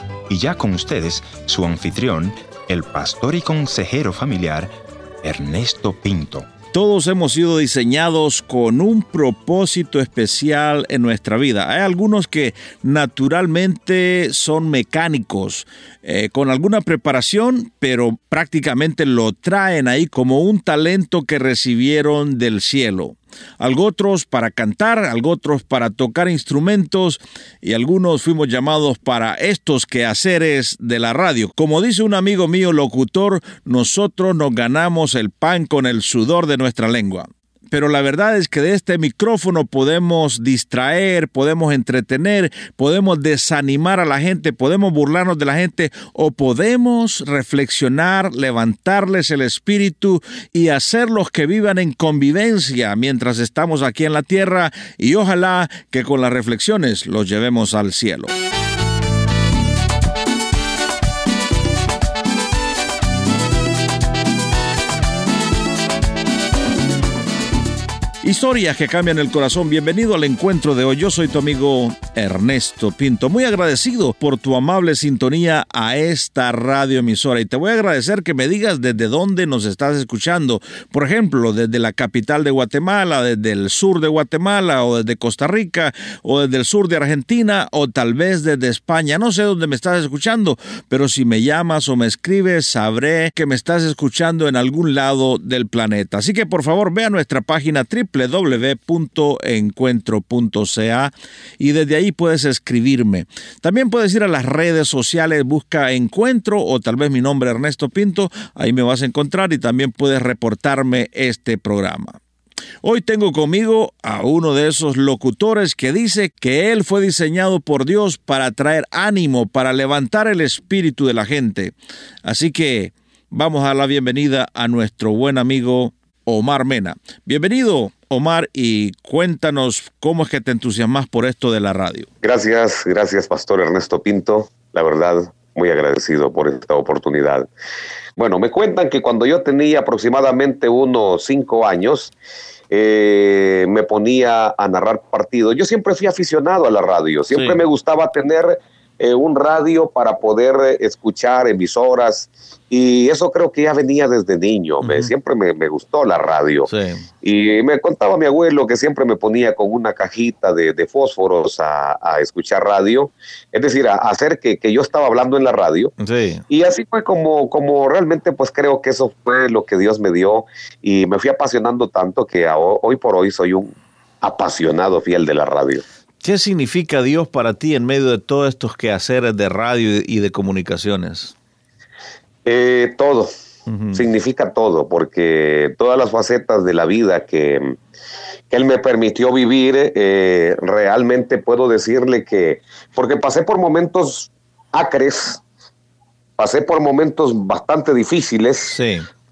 Y ya con ustedes, su anfitrión, el pastor y consejero familiar, Ernesto Pinto. Todos hemos sido diseñados con un propósito especial en nuestra vida. Hay algunos que naturalmente son mecánicos, eh, con alguna preparación, pero prácticamente lo traen ahí como un talento que recibieron del cielo algo otros para cantar, algo otros para tocar instrumentos y algunos fuimos llamados para estos quehaceres de la radio. Como dice un amigo mío locutor, nosotros nos ganamos el pan con el sudor de nuestra lengua pero la verdad es que de este micrófono podemos distraer, podemos entretener, podemos desanimar a la gente, podemos burlarnos de la gente o podemos reflexionar, levantarles el espíritu y hacerlos que vivan en convivencia mientras estamos aquí en la tierra y ojalá que con las reflexiones los llevemos al cielo. Historias que cambian el corazón. Bienvenido al encuentro de hoy. Yo soy tu amigo Ernesto Pinto. Muy agradecido por tu amable sintonía a esta radio emisora. Y te voy a agradecer que me digas desde dónde nos estás escuchando. Por ejemplo, desde la capital de Guatemala, desde el sur de Guatemala, o desde Costa Rica, o desde el sur de Argentina, o tal vez desde España. No sé dónde me estás escuchando, pero si me llamas o me escribes, sabré que me estás escuchando en algún lado del planeta. Así que por favor, ve a nuestra página triple www.encuentro.ca y desde ahí puedes escribirme. También puedes ir a las redes sociales, busca Encuentro o tal vez mi nombre Ernesto Pinto, ahí me vas a encontrar y también puedes reportarme este programa. Hoy tengo conmigo a uno de esos locutores que dice que él fue diseñado por Dios para traer ánimo, para levantar el espíritu de la gente. Así que vamos a la bienvenida a nuestro buen amigo Omar Mena. Bienvenido, Omar, y cuéntanos cómo es que te entusiasmas por esto de la radio. Gracias, gracias, Pastor Ernesto Pinto. La verdad, muy agradecido por esta oportunidad. Bueno, me cuentan que cuando yo tenía aproximadamente unos cinco años, eh, me ponía a narrar partidos. Yo siempre fui aficionado a la radio, siempre me gustaba tener eh, un radio para poder eh, escuchar emisoras y eso creo que ya venía desde niño, me, siempre me, gustó la radio. Y me contaba mi abuelo que siempre me ponía con una cajita de, fósforos a, escuchar radio, es decir, a, hacer que, yo estaba hablando en la radio. Y así fue como, como realmente pues creo que eso fue lo que Dios me dio y me fui apasionando tanto que hoy por hoy soy un apasionado fiel de la radio. ¿Qué significa Dios para ti en medio de todos estos quehaceres de radio y de comunicaciones? Eh, todo, significa todo, porque todas las facetas de la vida que, Él me permitió vivir, eh, realmente puedo decirle que, porque pasé por momentos acres, pasé por momentos bastante difíciles, sí